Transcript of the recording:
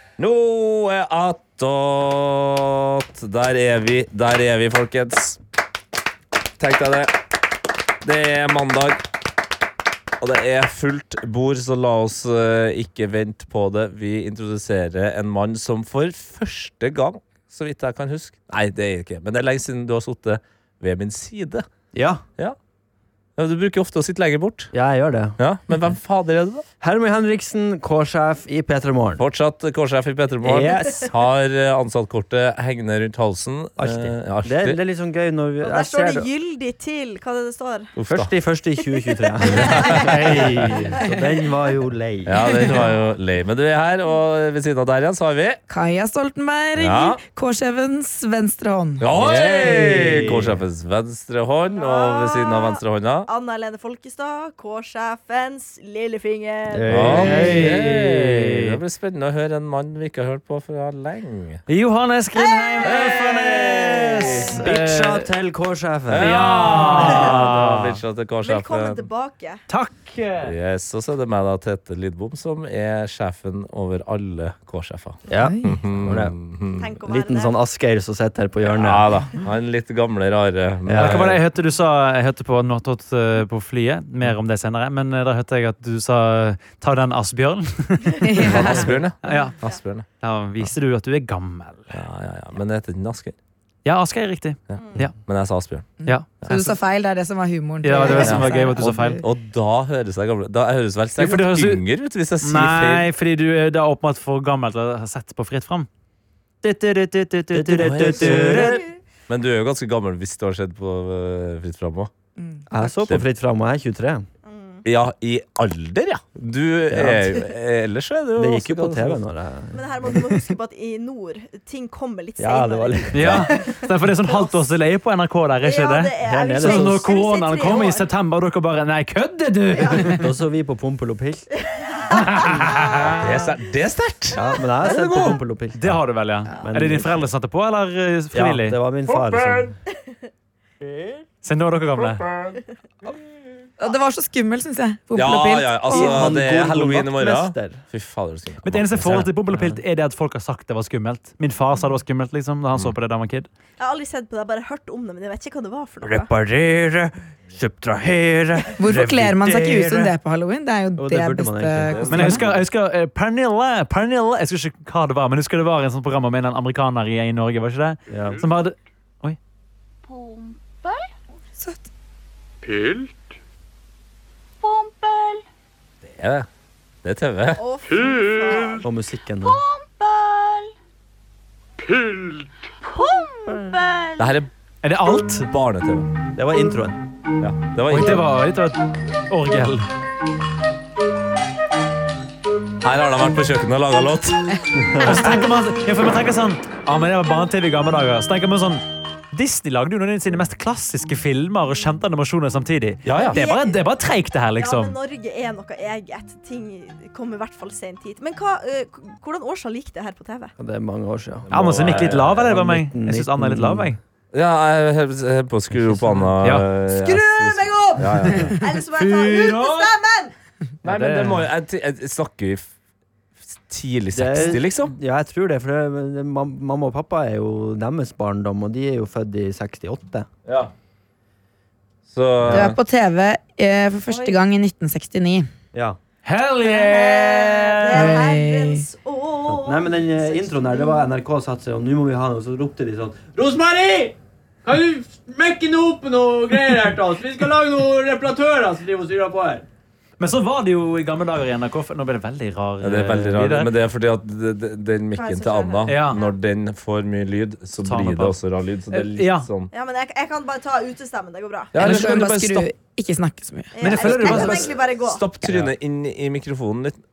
Nå er attåt. Der er vi, der er vi, folkens. Tenk deg det. Det er mandag, og det er fullt bord, så la oss eh, ikke vente på det. Vi introduserer en mann som for første gang, så vidt jeg kan huske Nei, det er ikke men det er lenge siden du har sittet ved min side. Ja, Ja. ja du bruker ofte å sitte lenger bort. jeg gjør det. Ja, Men hvem fader er du, da? Hermøy Henriksen, K-sjef i P3 Morgen. Fortsatt K-sjef i P3 Morgen. Yes. Har eh, ansattkortet hengende rundt halsen. Alltid. Eh, Det, er- alltid. det er litt sånn gøy når vi, Og der jeg står ser det det. 'gyldig til'. Hva er det det står? Uff, da. Først i første i 2023. Hei, så den var jo lei. Ja, den var jo lei. Men du er her, og ved siden av der igjen så har vi Kaja Stoltenberg, Ja. K-sjefens venstre hånd. Oi! Yay! K-sjefens venstre hånd, og ved siden av venstre hånda Anna Helene Folkestad, K-sjefens lillefinger. Hey. Oi. Yay! Det blir spennende å høre en mann vi ikke har hørt på fra lenge. Johannes Grindheim Ørfanes! Hey! Bitcha Eh, til K-sjefen. Ja! Bitcha til K-sjefen. Velkommen tilbake. Takk! Yes, og så er det meg, da, Tete Lidbom, som er sjefen over alle K-sjefer. Ja, Oi. Mhm. Tenk å være liten det. sånn Asgeir som sitter her på Ja hjørnet. da. Han litt gamle, rare. men- Ja. Hva var det jeg hørte du sa? Jeg hørte på Northot eh, på flyet. Mer om det senere. Men eh, da hørte jeg at du sa 'ta den asbjørnen'. Han Asbjørn, ja. ja. Asbjørn, ja. Da viser du at du er gammel. ja, ja, ja. Men det heter den Asgeir. Ja, Asgeir, riktig. Men jeg sa Asbjørn. Ja. Så Altså, du sa feil, det er det som var humoren. Ja, det var det som var gøy, at du sa Og- feil. Og da høres jeg gamle Da jeg høres vel Ja, for sikkert det høres ut- yngre ut hvis jeg sier feil. Nei, fordi du eh, er da åpenbart for gammel til å ha sett på Fritt fram. Men du er jo ganske gammel hvis du har sett på øh, Fritt fram òg. Mm. Jeg så på Fritt fram, og jeg er 23. Mm. Ja, i alder, ja. Du er jo Ellers så er du jo Det gikk jo på ganske- TV når jeg Men det her må du må huske på at i nord, ting kommer litt Ja, det var senere. litt Ja. Derfor er det sånn halvt års delay på NRK der, er ikke Ja, det? det er- Her nede jeg vil si- Sånn som jeg når vil si koronaen tre kom i år. september, og dere bare Nei, kødder du?! Da så vi på Pompel og Pilt. Det er sterkt. Det er sterkt. Ja, men jeg har sett på Pompel og Pilt. Det har du vel, ja. Men- Er det dine foreldre som satte på, eller eh, Ja, frivillig? det var min far som Se, nå er dere gamle. Og det var så skummelt, syns jeg. Pompel Ja, og pilt. ja, altså, Åh. Han det er Gorgon halloween i morgen. Vaktmester. Fy fader, du skal Mitt eneste forhold til Pompel og Pilt er det at folk har sagt det var skummelt. Min far sa det var skummelt liksom, da han så på det da han var kid. Jeg har aldri sett på det, jeg har bare hørt om det, men jeg vet ikke hva det var for noe. Reparere, subtrahere Hvorfor kler man seg ikke ut som det på halloween? Det er jo Jo, det det, burde man beste egentlig. Men jeg kostymet. husker, jeg husker eh, Pernille, Pernille Jeg husker ikke hva det var, men jeg husker det var en sånn program om en eller annen amerikaner i, i Norge. var ikke det? Ja. Som hadde Pompel, Søtt. pompel, Ja, det er TV. Å, fy faen. Og musikken pompel. Pompel. Det her er Er det alt? barne-TV. Det var introen. Ja, det var Oi, ikke det var litt av et orgel. Her har de vært på kjøkkenet og laga låt. Og så tenker man, ja, for man tenker sånn Ja, men det var barne-TV i gamle dager. Så tenker man sånn Disney lagde jo noen av sine mest klassiske filmer og kjente animasjoner samtidig. Ja, ja. Det er bare, det er bare treigt, det her, Ja, men liksom. Norge er noe eget. Ting kommer i hvert fall sent hit. Men hva, eh, k- hvordan årsak gikk det her på TV? Og det er mange år siden. Ja, men så Nick litt lav, eller? Det var meg. Jeg syns Anna er litt lav, jeg. Ja, jeg holder på å skru opp Anna. Ja. Skru meg opp! Ja, ja, ja. Eller så må jeg ta ut med stemmen! Nei, men det må jo Jeg, jeg, jeg snakker i f- tidlig Det er- 60, liksom. Ja, jeg tror det, for det, det- mam- mamma og pappa er jo deres barndom, og de er jo født i 68. Ja. Så Du er på TV eh, for første gang i 1969. Ja. Hell Det er yeah! herrens år. Nei, men den eh, introen der, det var NRK satt seg, og nå må vi ha noe, så ropte de sånn Rosmarie! Kan du mekke noe opp noe greier her til oss? Vi skal lage noen reparatører som driver og styrer på her. Men så var det jo i gamle dager i NRK. for Nå ble det veldig rar. eh, ja, det er veldig rart, lyd her. men det er fordi at det- det- den Hva er mikken det til som skjer Anna, her? Ja. når den får mye lyd, så Ta blir meg det på. Eh, også rar lyd. Så det er litt Ja. sånn Ja, men jeg, jeg kan bare ta utestemmen. Det går bra. Ja, Ellers eller kan kan du du bare bare skru stapp- ikke snakke så mye. Men jeg føler jeg, jeg det var kan sånn- egentlig bare gå. Stapp trynet inn i mikrofonen litt.